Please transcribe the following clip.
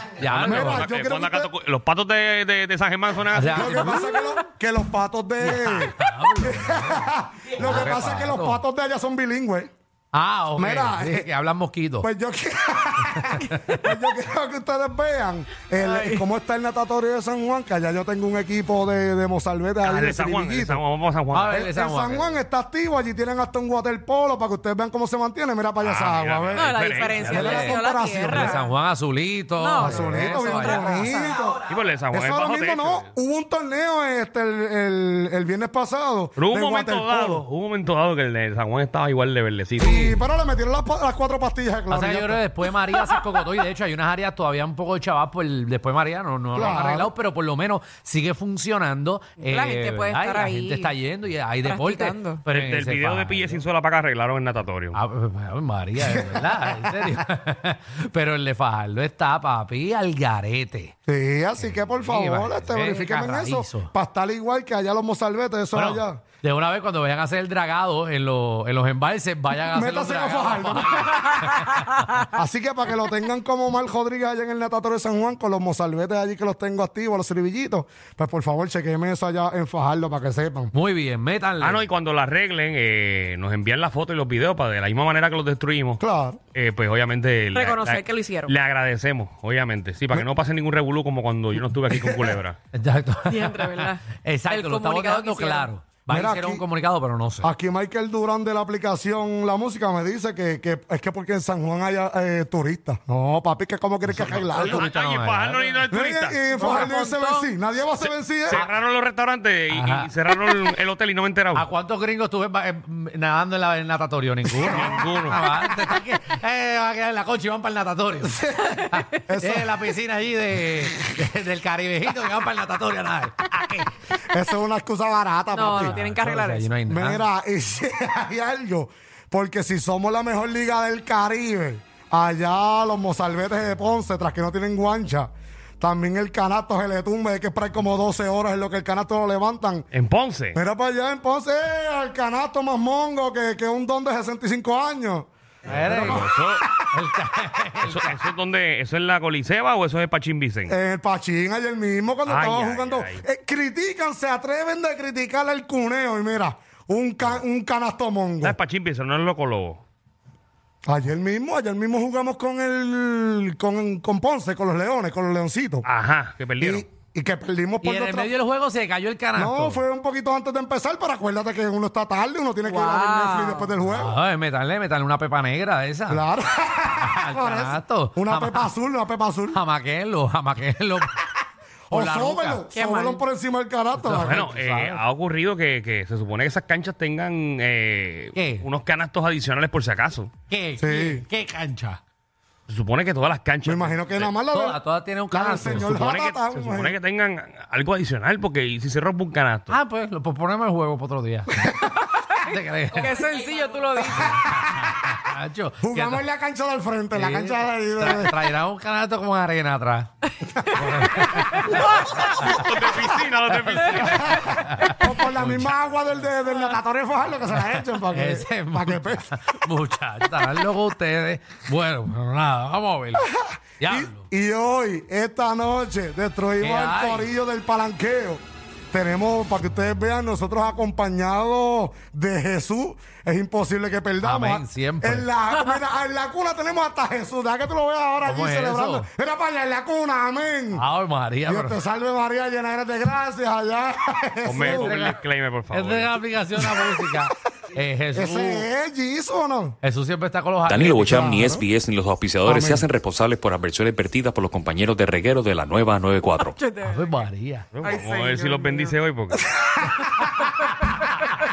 Ya, Mira, no. yo creo Ponle que acá usted- tu- Los patos de, de, de San Germán son así. O sea, Lo que pasa es que, lo- que los patos de. lo que Qué pasa es que los pato. patos de allá son bilingües. Ah, ok. Mira, Sí, eh, que hablan mosquitos. Pues yo, que- pues yo quiero que ustedes vean el- cómo está el natatorio de San Juan, que allá yo tengo un equipo de, de mozalbete Ah, ahí de de San Juan, de Chiribiquito. San Juan, vamos a San Juan. A ver, El- de el San San, Juan, ok. Juan está activo, allí tienen hasta un waterpolo para que ustedes vean cómo se mantiene. Mira para allá esa Ah, agua, mira, a ver. No, la Diferencia, diferencia ya le dio le la comparación. El de San tierra. Juan azulito. No, Azulito, eso, bien allá. bonito. Y por el este, de San Juan Eso es ahora bajo mismo techo. no. Hubo un torneo este, el, el- el viernes pasado. Pero hubo un de momento waterpolo. dado, hubo un momento dado que el de San Juan estaba igual de verdecito. Y, pero le metieron las, pa- las cuatro pastillas de Pasa cloro. que y yo ya creo que después de María se cocotó y de hecho hay unas áreas todavía un poco de chaval por el- después de María, no, no lo Claro. han arreglado, pero por lo menos sigue funcionando. La gente puede ¿verdad? Y estar La gente ahí está yendo y hay deporte. practicando. Pero Del, del se video de falla. Pille sin sola para acá arreglaron el natatorio. Ah, pues, pues, Ave María, de verdad, en serio. Pero el de Fajardo está, papi, al garete. Sí, así que por favor, vale, este, venga, verifíquenme en eso. raízo. Para estar igual que allá los mozalbetes, eso Bueno, allá. de una vez cuando vayan a hacer el dragado en, los- en los embalses, vayan a hacer los Métase a dragados. Fajardo. Así que para que lo tengan como Mal Rodríguez allá en el natatorio de San Juan, con los mozalbetes allí que los tengo activos, los cribillitos, pues por favor, chequenme eso allá en Fajardo para que sepan. Muy bien, métanle. Ah, no, y cuando la arreglen, eh, nos envían la foto y los videos para de la misma manera que los destruimos. Claro. eh, pues obviamente. le- Reconocer le- que lo hicieron. Le agradecemos, obviamente. Sí, para que no pase ningún revolú como cuando yo no estuve aquí con Culebra. Exacto. Diantre, ¿verdad? Exacto, El lo estamos comunicado dejando que hicieron. claro. Va Mira, a hacer un aquí- Ah, comunicado, pero no sé. Aquí Michael Durán de la aplicación La Música me dice que, que es que porque en San Juan hay eh, turistas. No, papi, que cómo quieres que Ay, arreglarlo. no, ¿eh? turista ay, no, Fajardo ni no es No, turista. y- y en Fajardo Ojo, se montón. vencí. Nadie va a se vencí. ¿eh? Cerraron los restaurantes y- y, Ajá. Ah, cerraron el hotel y no me he enterado. ¿A cuántos gringos tú ves ba- eh, nadando en la- en el natatorio? Ninguno. Ninguno. Ah, va, te está que- eh, va a quedar en la coche y van para el natatorio. Ah, Eso- eh, la piscina allí de, de- del Caribejito que van para el natatorio. Nada. ¿A qué? Eso es una excusa barata, No, papi. no tienen que arreglar O sea, allí eso. no hay nada. Mira, y si hay algo, porque si somos la mejor liga del Caribe, allá los mozalbetes de Ponce, tras que no tienen guancha, también el canasto se le tumba, hay que esperar como 12 horas en lo que el canasto lo levantan. En Ponce. Mira para allá en Ponce, eh, al canasto más mongo que, que un don de 65 años. Mira, Pero eso, eso- eso es donde, ¿Eso es la Coliseba o eso es el Pachín Vicente? El Pachín ayer mismo cuando Ay, estaba ay, jugando. ay. eh, critican, se atreven de criticar al cuneo y mira, un, ca- un canasto mongo. No es Pachín Vicente, no es Loco Lobo. Ayer mismo, ayer mismo jugamos con el con, con Ponce, con los leones, con los leoncitos. Ajá, que Ah, perdieron. y, y que perdimos y por en el nuestra- medio del juego se cayó el canasto. Ah, No, fue un poquito antes de empezar, pero acuérdate que uno está tarde, uno tiene que ir a ver Wow. Netflix después del Ah. juego. Ay, eh, metanle, metanle una pepa negra de esa. Claro. Al Por eso. canasto. Una Jamás. pepa azul, una pepa azul. Jamaquenlo, jamaquenlo. O Ah, Por la nuca. sóbelo, Qué sóbelo mal. por encima del canasto. la Bueno, gente, eh, ah, ¿sabes? ha ocurrido que, que se supone que esas canchas tengan eh, ¿Qué? unos canastos adicionales por si acaso. ¿Qué, Sí. qué, qué cancha? Se supone que todas las canchas. me imagino que nada más la de- Todas, todas tienen un la del canasto. señor Se supone, que, Ratata, se me supone imagino. que tengan algo adicional porque y si se rompe un canasto. Ah, pues, lo, pues ponemos el juego para otro día. ¿Te crees? Qué sencillo tú lo dices. Nacho, Jugamos que en la cancha del frente, en la Sí. cancha de, de- tra- traerá un canasto con arena atrás. los de piscina, los de piscina. o con la misma agua del, de- del natatorio de Fajardo que se la echen para Ese que, es para que mucha- pese. Muchachos, estarán locos ustedes. Bueno, pero nada, vamos a ver. Diablo. Y hoy, esta noche, ¿Qué destruimos el hay? corillo del palanqueo. Tenemos, para que ustedes vean, nosotros acompañados de Jesús, es imposible que perdamos. Amén, siempre. En la, mira, en la cuna tenemos hasta Jesús, deja que tú lo veas ahora allí ¿Cómo es celebrando. eso? Mira para allá, en la cuna, amén. Ay, María, Dios pero. te salve María, llena eres de gracias allá. Ponme, Jesús. ponme el disclaimer, por favor. Esta es la aplicación a música. Eh, Jesús, Ese es Jesus, ¿o no? Jesús siempre está con los Danilo arqueros. Bocham, ni Claro. SBS, ni los auspiciadores se Amén. hacen responsables por adversiones vertidas por los compañeros de reguero de la nueva 94. Ave María. Vamos Ay, a ver señor si los mío. bendice hoy porque.